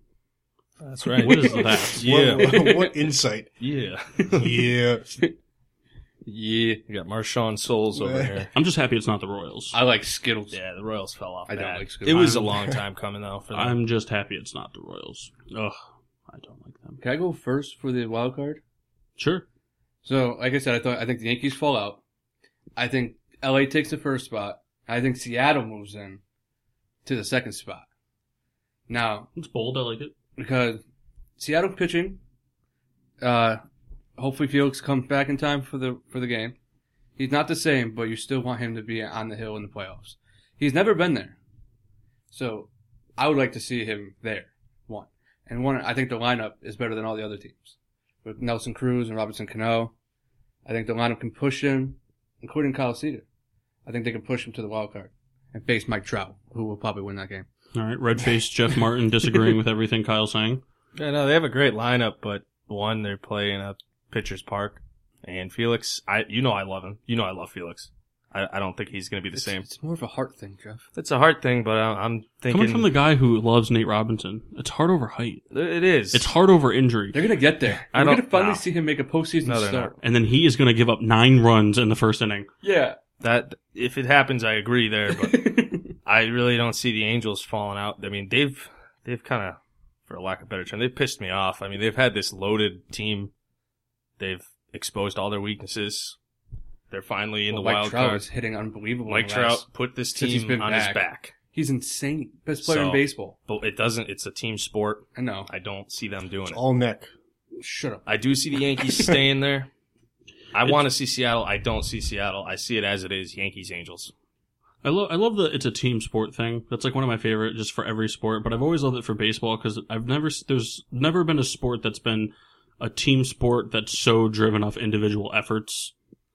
That's What is that? yeah, What, what insight? yeah. Yeah. Yeah. You got Marshawn Souls over here. I'm just happy it's not the Royals. I like Skittles. Yeah, the Royals fell off. I don't bad. like Scoop. It was a I'm- long time coming though for them. I'm just happy it's not the Royals. Ugh, I don't like them. Can I go first for the wild card? Sure. So, like I said, I thought I think the Yankees fall out. I think LA takes the first spot. I think Seattle moves in to the second spot. Now, It's bold, I like it. because Seattle pitching, uh, hopefully Felix comes back in time for the for the game. He's not the same, but you still want him to be on the hill in the playoffs. He's never been there, so I would like to see him there. One and one, I think the lineup is better than all the other teams with Nelson Cruz and Robinson Cano. I think the lineup can push him, including Kyle Cedar. I think they can push him to the wild card and face Mike Trout, who will probably win that game. All right, red faced Jeff Martin disagreeing with everything Kyle's saying. Yeah, no, they have a great lineup, but one, they're playing at Pitcher's Park, and Felix. I, you know, I love him. You know, I love Felix. I, I don't think he's going to be the It's- same. It's more of a heart thing, Jeff. It's a hard thing, but I, I'm thinking Coming from the guy who loves Nate Robinson, it's hard over height. it is. It's hard over injury. They're gonna get there. I We're don't- gonna finally no. see him make a postseason No, they're start. And then he is going to give up nine runs in the first inning. Yeah. that if it happens, I agree there, but I really don't see the Angels falling out. I mean, they've they've kind of, for lack of a better term, they've pissed me off. I mean, they've had this loaded team. They've exposed all their weaknesses. They're finally in Well, the Mike wild Trout card. is hitting unbelievable. Mike in the last- Trout put this since he's team been on his back. back, He's insane. Best player So- in baseball. but it doesn't. It's a team sport. I know. I don't see them doing It's it. all neck. Shut up. I do see the Yankees staying there. I It's- want to see Seattle. I don't see Seattle. I see it as it is. Yankees, Angels. I love I love the it's a team sport thing. That's like one of my favorite just for every sport, but I've always loved it for baseball cuz I've never s- there's never been a sport that's been a team sport that's so driven off individual efforts.